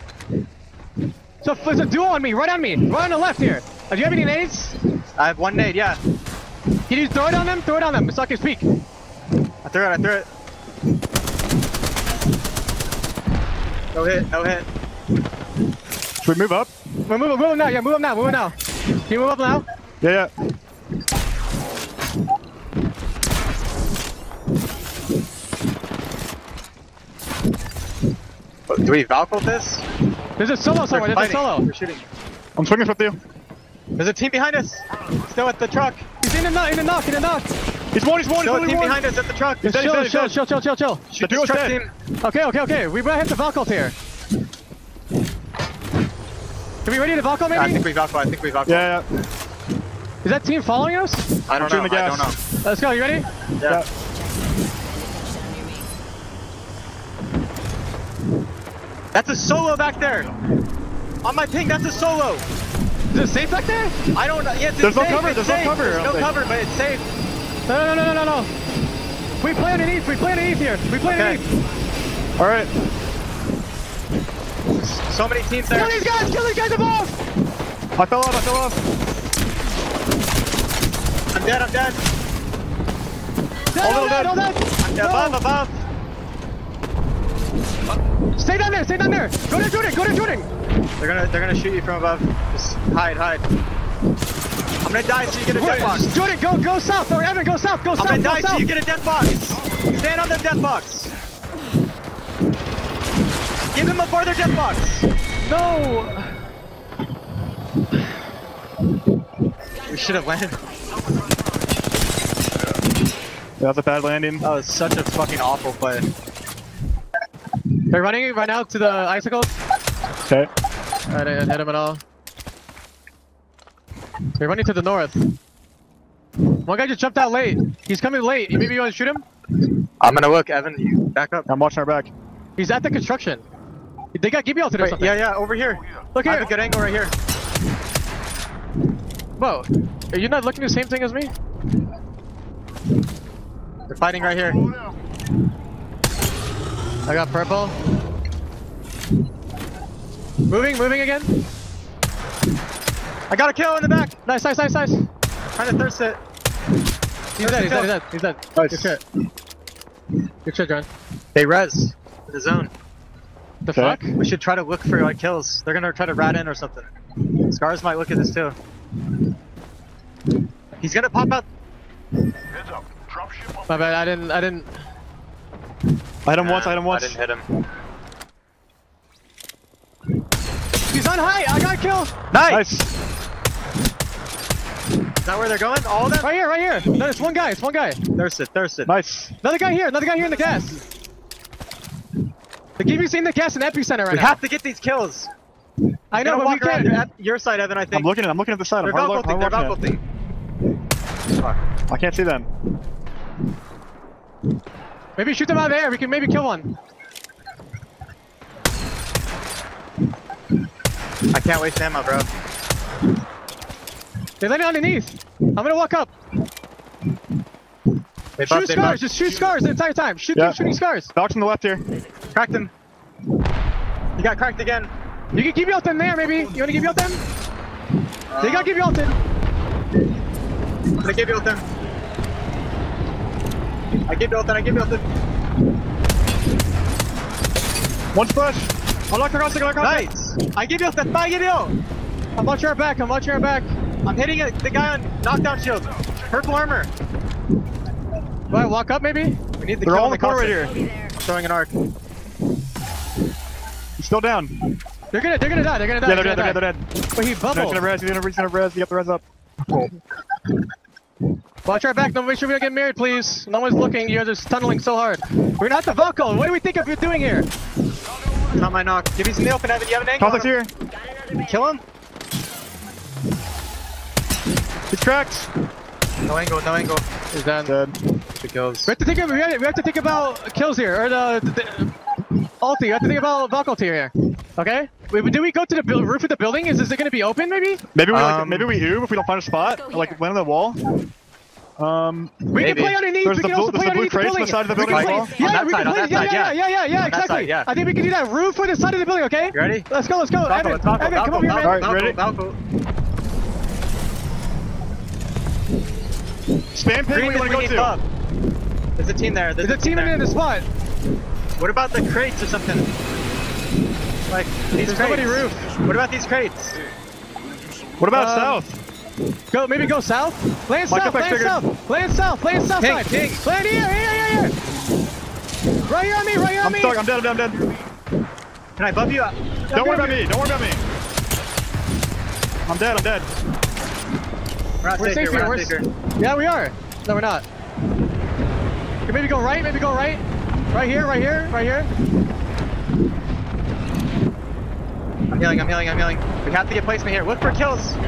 So there's a duo on me, right on me, right on the left here. Do you have any nades? I have one nade, yeah. Can you throw it on them? Throw it on them, so I can speak. I threw it, I threw it. No hit, no hit. Should we move up? Move, move, move now, yeah, move up now, move up now. Can you move up now? Yeah, yeah. Do we Valk ult this? There's a solo somewhere, there's a solo. We're shooting. I'm swinging with you. There's a team behind us. Still at the truck. He's in the knock, in the knock, in the knock. He's one. He's one. He's Still a only team one. behind us at the truck. He's dead, Chill, dead, he's chill, dead. chill, chill, chill, chill. Shoot The this duo's truck dead. team. Okay, okay, okay. We might hit the Valk ult here. Are we ready to Valk ult I think we Valk. I think we Valk. Yeah, yeah. Is that team following us? I don't shooting know. the I don't know. Let's go, you ready? Yeah. That's a solo back there. On my ping, that's a solo. Is it safe back there? I don't know. Yes, it's There's no cover, it's there's no cover, There's no think. cover, but it's safe. No, no, no, no, no, no, no. We play underneath, we play underneath here. We play Okay. underneath. All right. So many teams there. Kill these guys, kill these guys above! I fell off. I fell off. I'm dead. I'm dead. Dead, Hold all on, dead, dead. all dead! I'm No. above, above. Stay down there, stay down there! Go to Jordan, go to Jordan! They're gonna, they're gonna shoot you from above. Just hide, hide. I'm gonna die so you get a death box. Jordan, go, go south, or Evan, go south, go I'm south, gonna go die so you get a death box. Stand on the death box. Give him a farther death box. No! We should have landed. That was a bad landing. That was such a fucking awful play. They're running right now to the icicles. Okay. I didn't hit him at all. They're running to the north. One guy just jumped out late. He's coming late. Maybe you want to shoot him? I'm gonna look, Evan. You back up. I'm watching our back. He's at the construction. They got Gibby altered or Wait, something. yeah, yeah, over here. Look here. I here. have a good angle right here. Whoa. Are you not looking the same thing as me? They're fighting right here. I got purple. Moving, moving again. I got a kill in the back. Nice, nice, nice, nice. Trying to thirst it. He's dead, he's dead, he's dead, he's dead. Nice. Good shit. Good shit, John. They res in the zone. The Okay. fuck? We should try to look for like kills. They're gonna try to rat in or something. Scars might look at this too. He's gonna pop out. My bad, I didn't, I didn't. I hit him once. I hit him once. I didn't hit him. He's on high, I got a kill! Nice. Nice. Is that where they're going? All of them? Right here, right here. No, it's one guy, it's one guy. Thirsted, thirsted. Nice. Another guy here, another guy here in the gas. The GB's in the gas in epicenter right We now. have to get these kills. I know, Gonna but we can't. at your side, Evan. I think. I'm think. looking. I'm looking at the side. They're I'm hard, Valko thing. They're hard Valko watching thing. Fuck. it. I can't see them. Maybe shoot them out of the air, we can maybe kill one. I can't waste ammo, bro. They landed underneath. I'm gonna walk up. They Shoot scars. Just shoot scars the entire time. Shoot, Yeah. keep shooting scars. Valk's on the left here. Cracked him. He got cracked again. You can keep Yelton there, maybe. You wanna give Yelton? they gotta give Yelton. I'm gonna give you them. I give you I give you One splash. I'll lock across, I'll lock across. Nice! I give you that, I give you! I'm watching our back. I'm watching our back. I'm hitting it, the guy on knockdown shield. Purple armor. Do I walk up, maybe? We need the They're all in the corner right here. Showing an arc. He's still down. They're gonna, they're gonna die. They're gonna die. Yeah, they're dead, gonna they're dead, die. they're dead. But he No, he's gonna bubbled. res, he's gonna, he's gonna res, he got the res up. Watch our back. No, make sure we don't get married, please. No one's looking. You guys are tunneling so hard. We're not the Valko. What do we think of you doing here? Not my knock. Give me some nail, Evan. You have an angle. Contact's on here. him. Kill him. He's cracked. No angle, no angle. He's done. Dead. The kills. We have to think. Of, we, have, we have to think about kills here, or the, the, the ulti. We have to think about Valko tier here. Okay. Wait, do we go to the buil- roof of the building? Is, is it gonna be open? Maybe. Maybe we like, Um, maybe we oob if we don't find a spot. Like here. land on the wall. Um, We Maybe. can play underneath. There's we can blue- also play the blue underneath the crates building. beside the We building can as play- well? Yeah, we can play. Yeah, yeah, yeah. yeah, yeah, yeah, exactly. side, yeah. I think we can do that roof for the side of the building. Okay. You ready? Let's go. Let's go. Evan, Evan, Evan, come Valko, over here, man. Alright, ready? Valko. spam pin, where Green you wanna go need to? pub. There's a team there. There's, There's a team in the spot. What about the crates or something? Like these There's crates. nobody roof. What about these crates? What about Um, south? Go, maybe go south. Land Mike, south. Land trigger. south. Land south. Land south Ping, side. Land here. Here. Here. Here. Right here on me. Right here on I'm me. stuck, I'm dead, I'm dead, I'm dead. Can I buff you up? Don't worry about me, don't worry about me. I'm dead, I'm dead. We're not We're safe safe here. We're We're safe here. Yeah, we are. No, we're not. Okay, maybe go right. Maybe go right. Right here. Right here. Right here. I'm healing. I'm healing. I'm healing. We have to get placement here. Look for kills.